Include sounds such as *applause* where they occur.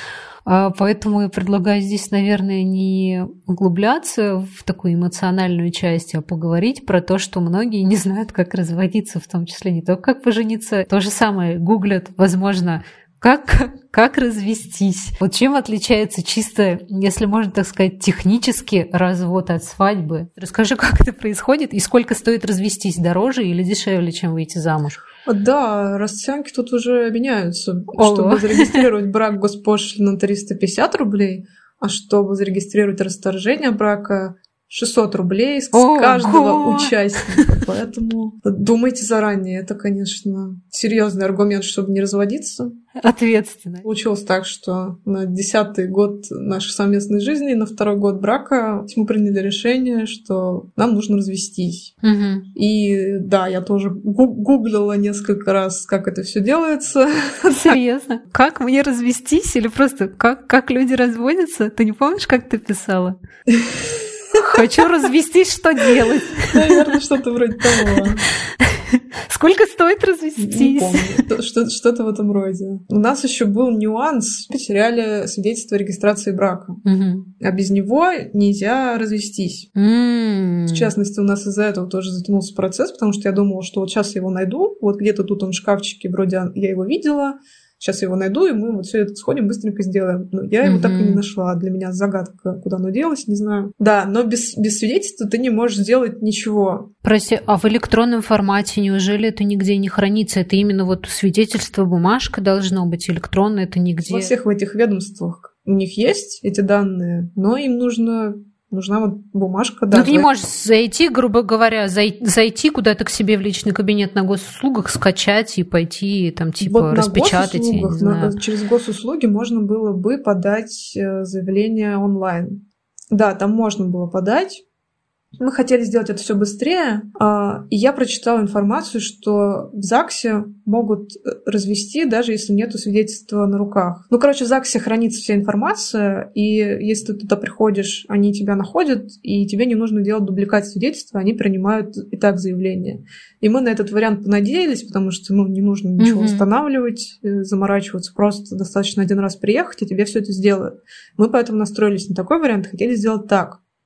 А, поэтому я предлагаю здесь, наверное, не углубляться в такую эмоциональную часть, а поговорить про то, что многие не знают, как разводиться, в том числе не только как пожениться. То же самое гуглят, возможно, как, как развестись? Вот чем отличается чисто, если можно так сказать, технически развод от свадьбы? Расскажи, как это происходит и сколько стоит развестись, дороже или дешевле, чем выйти замуж? Да, расценки тут уже меняются. Ого. Чтобы зарегистрировать брак госпошлина 350 рублей, а чтобы зарегистрировать расторжение брака 600 рублей с Ого! каждого участника. *laughs* Поэтому думайте заранее. Это, конечно, серьезный аргумент, чтобы не разводиться. Ответственно. Получилось так, что на десятый год нашей совместной жизни, на второй год брака мы приняли решение, что нам нужно развестись. Угу. И да, я тоже гуглила несколько раз, как это все делается. *laughs* Серьезно? Как мне развестись? Или просто как, как люди разводятся? Ты не помнишь, как ты писала? *laughs* Хочу развестись, что делать? Наверное, что-то вроде того. Сколько стоит развестись? Что-то в этом роде. У нас еще был нюанс. Потеряли свидетельство о регистрации брака. А без него нельзя развестись. В частности, у нас из-за этого тоже затянулся процесс, потому что я думала, что вот сейчас я его найду. Вот где-то тут он в шкафчике, вроде я его видела сейчас его найду, и мы вот все это сходим, быстренько сделаем. Но я его mm-hmm. так и не нашла. Для меня загадка, куда оно делось, не знаю. Да, но без, без свидетельства ты не можешь сделать ничего. Прости, а в электронном формате неужели это нигде не хранится? Это именно вот свидетельство, бумажка должно быть, электронное, это нигде? Во всех в этих ведомствах у них есть эти данные, но им нужно нужна вот бумажка. Да, ну, ты не можешь зайти, грубо говоря, зай, зайти куда-то к себе в личный кабинет на госуслугах, скачать и пойти там типа вот распечатать. На госуслугах, на, через госуслуги можно было бы подать э, заявление онлайн. Да, там можно было подать, мы хотели сделать это все быстрее, а, и я прочитала информацию, что в ЗАГСе могут э, развести, даже если нет свидетельства на руках. Ну, короче, в ЗАГСе хранится вся информация, и если ты туда приходишь, они тебя находят, и тебе не нужно делать дубликат свидетельства, они принимают и так заявление. И мы на этот вариант понадеялись, потому что ну, не нужно ничего mm-hmm. устанавливать, э, заморачиваться, просто достаточно один раз приехать, и тебе все это сделают. Мы поэтому настроились на такой вариант, хотели сделать так.